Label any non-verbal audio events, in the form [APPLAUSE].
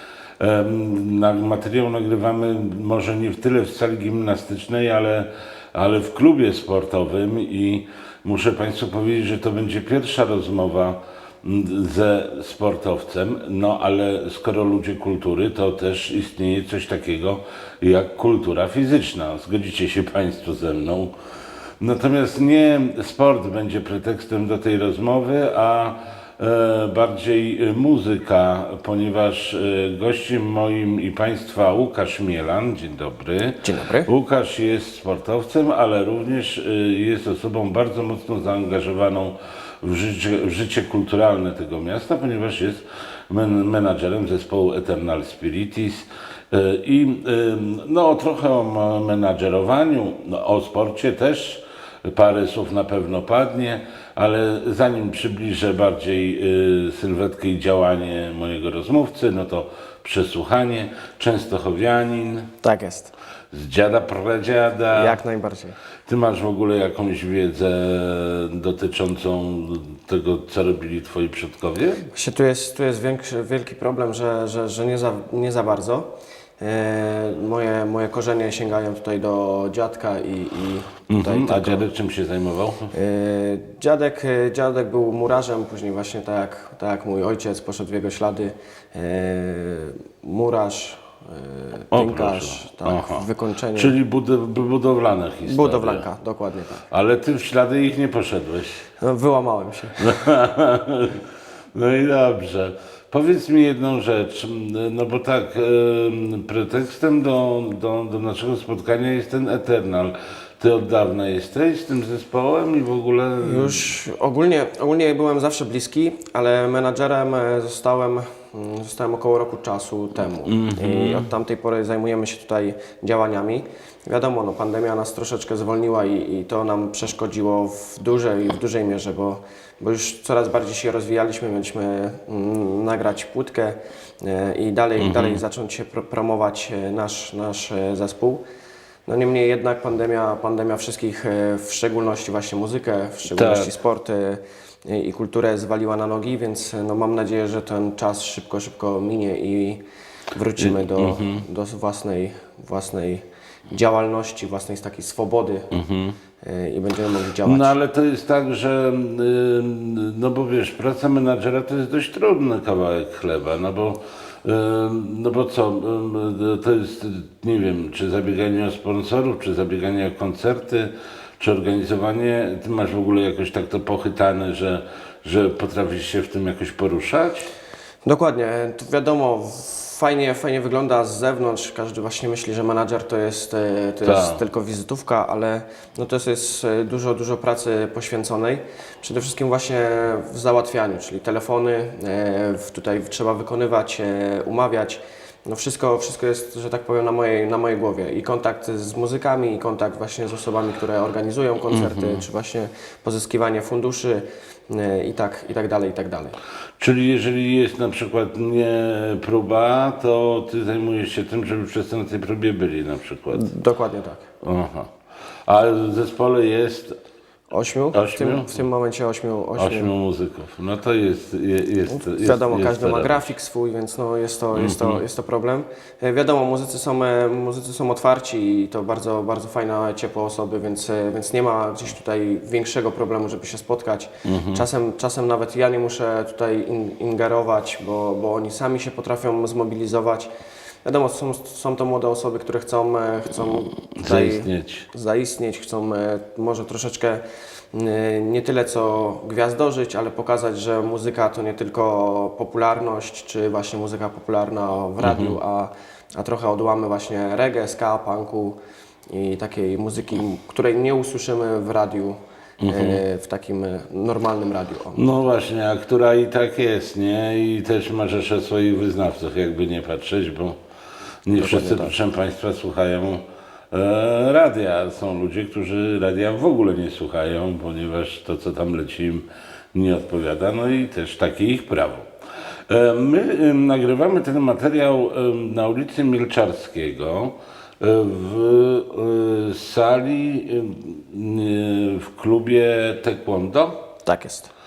Materiał nagrywamy może nie w tyle w sali gimnastycznej, ale, ale w klubie sportowym i muszę Państwu powiedzieć, że to będzie pierwsza rozmowa ze sportowcem, no ale skoro ludzie kultury, to też istnieje coś takiego jak kultura fizyczna. Zgodzicie się Państwo ze mną? Natomiast nie sport będzie pretekstem do tej rozmowy, a e, bardziej e, muzyka, ponieważ e, gościem moim i Państwa Łukasz Mielan, dzień dobry. Dzień dobry. Łukasz jest sportowcem, ale również jest osobą bardzo mocno zaangażowaną w życie, w życie kulturalne tego miasta, ponieważ jest men, menadżerem zespołu Eternal Spiritis. I no, trochę o menadżerowaniu, no, o sporcie też parę słów na pewno padnie, ale zanim przybliżę bardziej y, sylwetkę i działanie mojego rozmówcy, no to przesłuchanie. Częstochowianin, Tak jest, z dziada pradziada. jak najbardziej. Ty masz w ogóle jakąś wiedzę dotyczącą tego, co robili twoi przodkowie? Właśnie tu jest, tu jest większy, wielki problem, że, że, że nie, za, nie za bardzo. E, moje, moje korzenie sięgają tutaj do dziadka i, i tutaj Mhm. A dziadek czym się zajmował? E, Dziadek, e, dziadek był murarzem, później właśnie tak jak, tak jak mój ojciec poszedł w jego ślady. Murarz, proszę. tak, Aha. wykończenie. Czyli budy, budowlane historie. Budowlanka, dokładnie tak. Ale ty w ślady ich nie poszedłeś. No, wyłamałem się. [LAUGHS] No i dobrze. Powiedz mi jedną rzecz, no bo tak, em, pretekstem do, do, do naszego spotkania jest ten Eternal. Ty od dawna jesteś z tym zespołem i w ogóle... Już ogólnie, ogólnie byłem zawsze bliski, ale menadżerem e, zostałem, zostałem około roku czasu temu. I od tamtej pory zajmujemy się tutaj działaniami. Wiadomo, no, pandemia nas troszeczkę zwolniła i, i to nam przeszkodziło w dużej, w dużej mierze, bo, bo już coraz bardziej się rozwijaliśmy, mieliśmy mm, nagrać płytkę e, i dalej, dalej zacząć się pro, promować e, nasz, nasz e, zespół. No niemniej jednak pandemia, pandemia wszystkich, w szczególności właśnie muzykę, w szczególności Tak. sport e, i kulturę zwaliła na nogi, więc no mam nadzieję, że ten czas szybko, szybko minie i wrócimy do, do własnej, własnej działalności, własnej takiej swobody e, i będziemy mogli działać. No ale to jest tak, że ym, no bo wiesz, praca menadżera to jest dość trudny kawałek chleba, no bo ym, no bo co, ym, to jest, nie wiem, czy zabieganie o sponsorów, czy zabieganie o koncerty, czy organizowanie, ty masz w ogóle jakoś tak to pochytane, że, że potrafisz się w tym jakoś poruszać? Dokładnie, to wiadomo, fajnie, fajnie wygląda z zewnątrz. Każdy właśnie myśli, że menadżer to jest, e, to Tak. jest tylko wizytówka, ale no to jest e, dużo, dużo pracy poświęconej. Przede wszystkim właśnie w załatwianiu, czyli telefony, e, tutaj trzeba wykonywać, umawiać. No wszystko, wszystko jest, że tak powiem, na mojej, na mojej głowie. I kontakt z muzykami, i kontakt właśnie z osobami, które organizują koncerty, czy właśnie pozyskiwanie funduszy e, i tak, i tak dalej, i tak dalej. Czyli jeżeli jest na przykład nie próba, to ty zajmujesz się tym, żeby wszyscy na tej próbie byli na przykład. Dokładnie tak. Aha. A w zespole jest Ośmiu? W, Ośmiu? tym, w tym momencie ośmiu. ośmiu. ośmiu muzyków. No to jest. je- jest, jest Wiadomo, jest każdy ma grafik swój, więc no jest, to, jest, Mhm. to, jest to problem. E, Wiadomo, muzycy są, e, muzycy są otwarci i to bardzo, bardzo fajne, ciepłe osoby, więc, e, więc nie ma gdzieś tutaj większego problemu, żeby się spotkać. Mhm. Czasem, czasem nawet ja nie muszę tutaj in, ingerować, bo, bo oni sami się potrafią zmobilizować. Wiadomo, są, są to młode osoby, które chcą, e, chcą tutaj Zaistnieć. zaistnieć, chcą e, może troszeczkę e, nie tyle co gwiazdożyć, ale pokazać, że muzyka to nie tylko popularność, czy właśnie muzyka popularna w radiu, a, a trochę odłamy właśnie reggae, ska, punku i takiej muzyki, której nie usłyszymy w radiu, e, w takim normalnym radiu. No właśnie, a która i tak jest, nie? I też ma rzeszę swoich wyznawców, jakby nie patrzeć, bo nie wszyscy, tak. proszę Państwa, słuchają e, radia. Są ludzie, którzy radia w ogóle nie słuchają, ponieważ to, co tam leci, im nie odpowiada, no i też takie ich prawo. E, My e, nagrywamy ten materiał e, na ulicy Milczarskiego e, w e, sali e, w klubie Taekwondo. Tak jest.